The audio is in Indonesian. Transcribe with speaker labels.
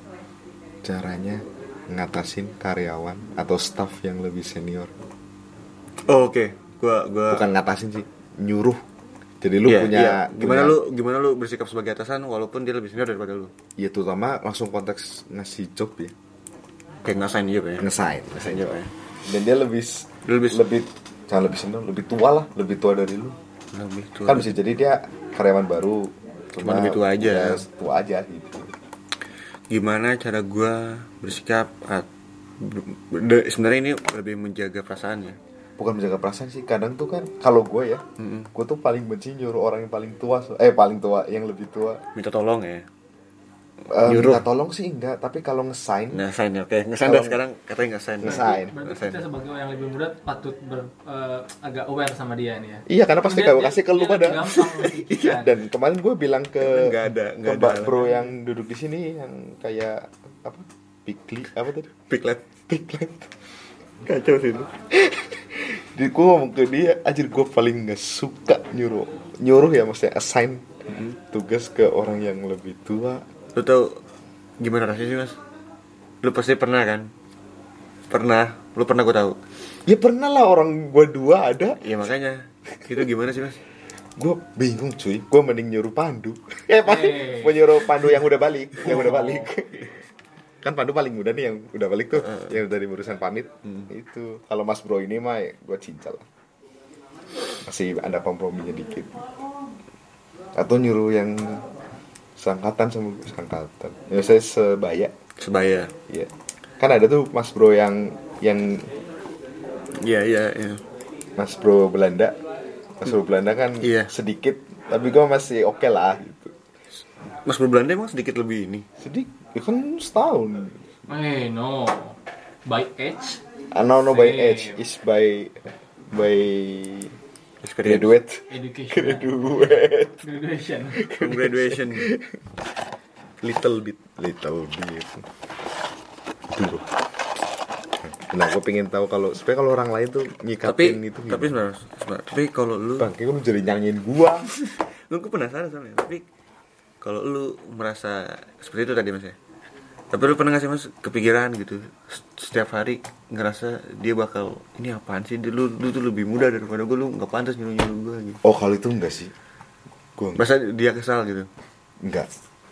Speaker 1: caranya ngatasin karyawan atau staff yang lebih senior
Speaker 2: oh, oke gua gua
Speaker 1: bukan ngatasin sih nyuruh jadi lu
Speaker 2: Iya,
Speaker 1: punya
Speaker 2: iya. gimana
Speaker 1: punya-
Speaker 2: lu gimana lu bersikap sebagai atasan walaupun dia lebih senior daripada lu
Speaker 1: ya terutama langsung konteks ngasih job ya
Speaker 2: kayak ngasain juga ya
Speaker 1: ngesain ngesain juga ya dan dia lebih lebih lebih nah, lebih seneng lebih tua lah lebih tua dari lu
Speaker 2: lebih tua
Speaker 1: kan bisa jadi dia karyawan baru
Speaker 2: Cuma lebih tua aja.
Speaker 1: ya, tua aja gitu
Speaker 2: gimana cara gua bersikap at- de- sebenarnya ini lebih menjaga perasaan ya
Speaker 1: bukan menjaga perasaan sih kadang tuh kan kalau gue ya gue tuh paling benci nyuruh orang yang paling tua so- eh paling tua yang lebih tua
Speaker 2: minta tolong ya
Speaker 1: Eh,
Speaker 2: Nyuruh.
Speaker 1: minta tolong sih enggak tapi kalau ngesain
Speaker 2: ngesain ya oke ngesain dah
Speaker 1: Kalau-
Speaker 2: sekarang katanya ngesain
Speaker 1: Ngesain.
Speaker 3: Berarti kita sebagai orang yang lebih muda patut ber- eh, agak aware sama dia nih ya.
Speaker 1: Iya karena pasti
Speaker 3: Kemudian
Speaker 1: gue kasih ke lu
Speaker 3: dia- dia
Speaker 1: pada.
Speaker 3: gampang.
Speaker 1: Iya dan kemarin gue bilang ke
Speaker 2: Nggak ada- nggak
Speaker 1: ke
Speaker 2: ada
Speaker 1: Mbak Bro
Speaker 2: alasan.
Speaker 1: yang duduk di sini yang kayak apa? Pikli apa tadi?
Speaker 2: Piglet.
Speaker 1: Piglet. Kacau sih itu. Jadi gue ngomong ke dia, anjir gue paling nggak suka nyuruh nyuruh ya maksudnya assign tugas ke orang yang lebih tua.
Speaker 2: lu tau gimana rasanya sih mas lu pasti pernah kan pernah lu pernah gua tahu
Speaker 1: Ya pernah lah orang gue dua ada.
Speaker 2: Iya makanya itu gimana sih mas
Speaker 1: Gue bingung cuy, gue mending nyuruh Pandu. eh paling gue nyuruh Pandu yang udah balik, yang udah balik. kan Pandu paling muda nih yang udah balik tuh, yang dari urusan pamit itu. Kalau Mas Bro ini mah gue cincel lah. Masih ada komprominya dikit. Atau nyuruh yang sangkatan sama gue, sangkatan. Ya saya sebaya.
Speaker 2: sebaya
Speaker 1: Iya. Kan ada tuh Mas Bro yang yang
Speaker 2: iya iya iya
Speaker 1: Mas Bro Belanda. Mas Bro Belanda kan sedikit, tapi gue masih oke lah gitu.
Speaker 2: Mas Bro Belanda emang sedikit lebih ini?
Speaker 1: Sedikit, ya kan setahun.
Speaker 3: Eh no, by age.
Speaker 1: Ah, no, no by
Speaker 3: Eh,
Speaker 1: age, is by by
Speaker 2: Experience.
Speaker 1: graduate.
Speaker 3: Education.
Speaker 1: Graduate.
Speaker 3: Graduation.
Speaker 2: From graduation.
Speaker 1: Little bit. Little bit. Dulu. Nah, gue pengen tahu kalau supaya kalau orang lain tuh nyikapin
Speaker 2: tapi
Speaker 1: itu.
Speaker 2: tapi sebentar, Mas. Sebentar. tapi kalau lu
Speaker 1: Bang, kayak lu jadi nyanyiin gua.
Speaker 2: lu gue penasaran soalnya tapi kalau lu merasa seperti itu tadi mas ya tapi lu pernah nggak sih mas kepikiran gitu s- setiap hari ngerasa dia bakal ini apaan sih Dia- lu lu tuh lebih muda daripada gue lu nggak pantas nyuruh nyuruh gue gitu
Speaker 1: Oh, kalau itu enggak sih. Gua enggak.
Speaker 2: masa dia kesal gitu
Speaker 1: Enggak.